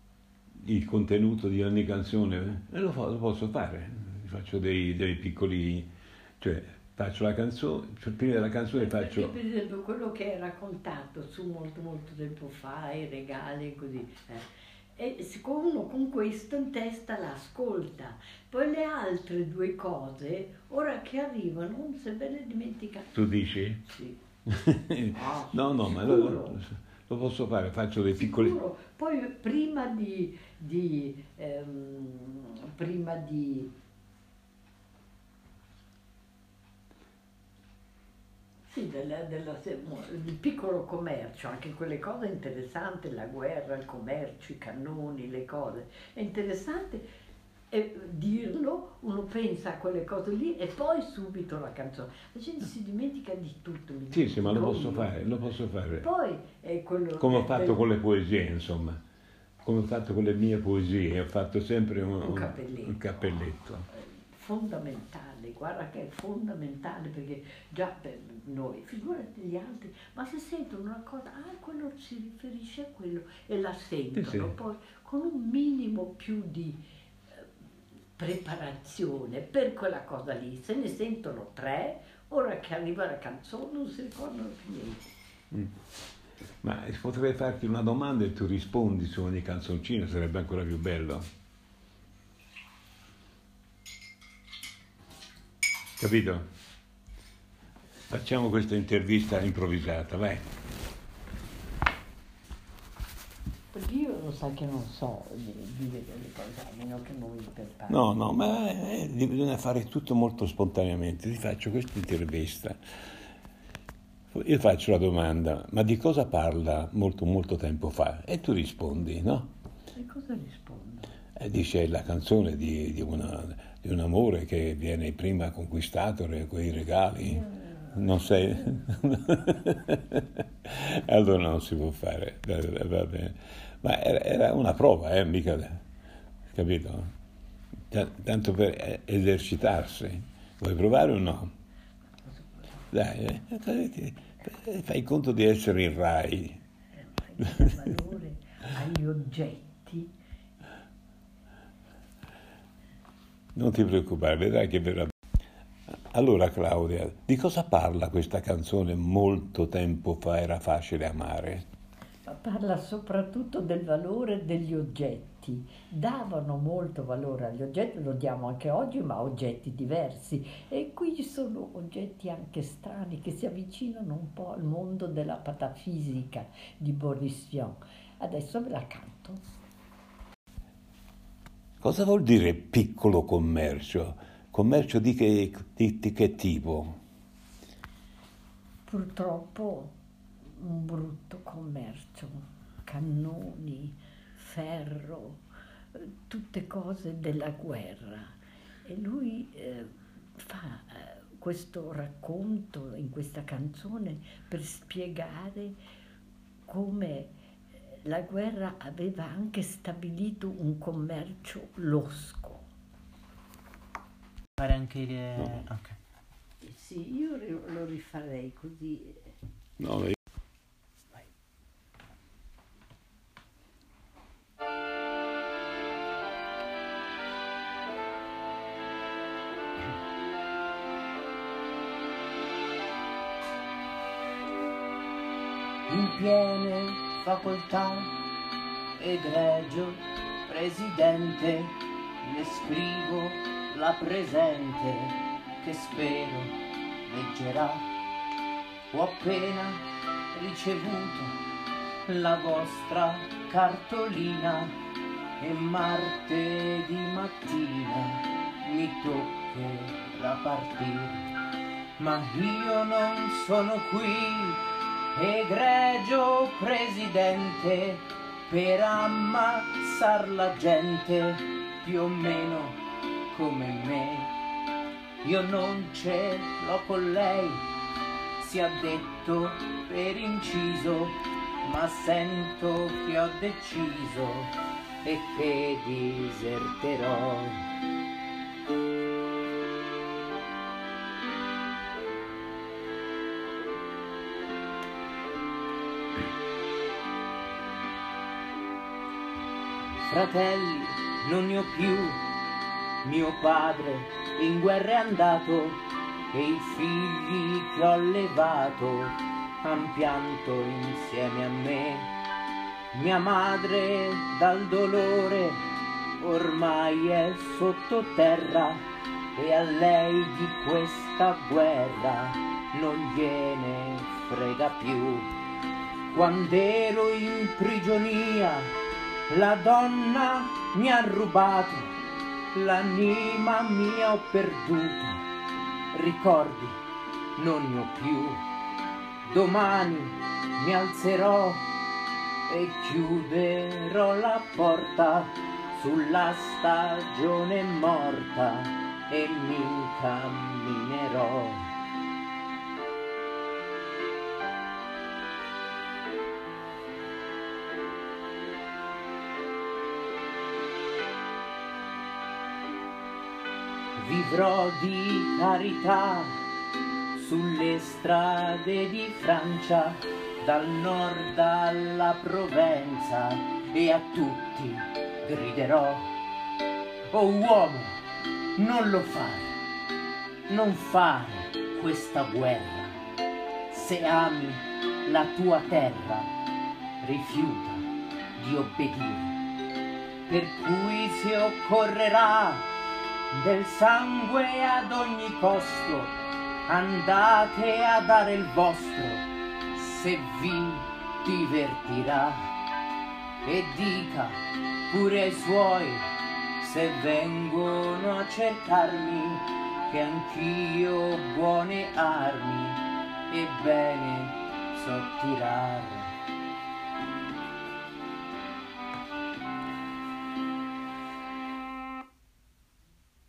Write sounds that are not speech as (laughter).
Il contenuto di ogni canzone, eh, lo, lo posso fare, faccio dei, dei piccoli, cioè faccio la canzone, cioè, prima della canzone Perché faccio... per esempio quello che è raccontato su molto molto tempo fa, i regali e così, eh, e siccome uno con questo in testa l'ascolta, poi le altre due cose, ora che arrivano, non se ve le dimentica. Tu dici? Sì. (laughs) no, no, ma lo, lo posso fare, faccio dei piccoli... Sicuro. Poi prima di, di, ehm, prima di sì, della- della- del piccolo commercio, anche quelle cose interessanti, la guerra, il commercio, i cannoni, le cose. È interessante eh, dirlo, uno pensa a quelle cose lì e poi subito la canzone. La gente si dimentica di tutto. mi Sì, sì, ma lo posso fare, lo posso fare. Poi è quello Come ho del- fatto con le poesie, insomma. Come ho fatto con le mie poesie, ho fatto sempre un, Un cappelletto. un cappelletto. Fondamentale, guarda che è fondamentale perché già per noi, figurati gli altri, ma se sentono una cosa, ah quello si riferisce a quello e la sentono, Sì, sì. poi con un minimo più di eh, preparazione per quella cosa lì, se ne sentono tre, ora che arriva la canzone non si ricordano più niente. Ma potrei farti una domanda e tu rispondi su ogni canzoncina, sarebbe ancora più bello. Capito? Facciamo questa intervista improvvisata, vai. Perché io lo sai che non so di- dire delle cose, a meno che non mi preparo. No, no, ma eh, bisogna fare tutto molto spontaneamente. Ti faccio questa intervista. Io faccio la domanda, ma di cosa parla molto molto tempo fa? E tu rispondi, no? E cosa rispondo? E dice la canzone di, di una- di un amore che viene prima conquistato con quei regali. Non sei... (laughs) allora non si può fare. Ma era, una prova, eh, mica... Capito? Ta- Tanto per eh, esercitarsi. Vuoi provare o no? Dai, eh, eh, fai conto di essere in Rai. dai valore agli oggetti Non ti preoccupare, vedrai che verrà. Allora Claudia, di cosa parla questa canzone Molto tempo fa era facile amare? Parla soprattutto del valore degli oggetti. Davano molto valore agli oggetti, lo diamo anche oggi, ma oggetti diversi. E qui ci sono oggetti anche strani che si avvicinano un po' al mondo della patafisica di Boris Vian. Adesso ve la canto. Cosa vuol dire piccolo commercio? Commercio di che, di, di che tipo? Purtroppo un brutto commercio, cannoni, ferro, tutte cose della guerra. E lui eh, fa eh, questo racconto in questa canzone per spiegare come la guerra aveva anche stabilito un commercio losco. Fare anche il... No. Ok. Sì, io lo rifarei così. No, io- in piene facoltà, egregio presidente, le scrivo la presente che spero leggerà. Ho appena ricevuto la vostra cartolina e martedì mattina mi toccherà partire. Ma io non sono qui, egregio presidente, per ammazzar la gente più o meno come me. Io non ce l'ho con lei, sia detto per inciso, ma sento che ho deciso e che diserterò. Fratelli, non ne ho più, mio padre in guerra è andato e i figli che ho allevato han pianto insieme a me. Mia madre dal dolore ormai è sottoterra e a lei di questa guerra non gliene frega più. Quando ero in prigionia la donna mi ha rubato, l'anima mia ho perduta, ricordi non ne ho più. Domani mi alzerò e chiuderò la porta sulla stagione morta e mi incamminerò. Vivrò di carità sulle strade di Francia, dal nord alla Provenza e a tutti griderò. Oh uomo, non lo fare, non fare questa guerra. Se ami la tua terra, rifiuta di obbedire. Per cui se occorrerà del sangue ad ogni costo, andate a dare il vostro, se vi divertirà. E dica pure ai suoi, se vengono a cercarmi, che anch'io buone armi e bene so tirare.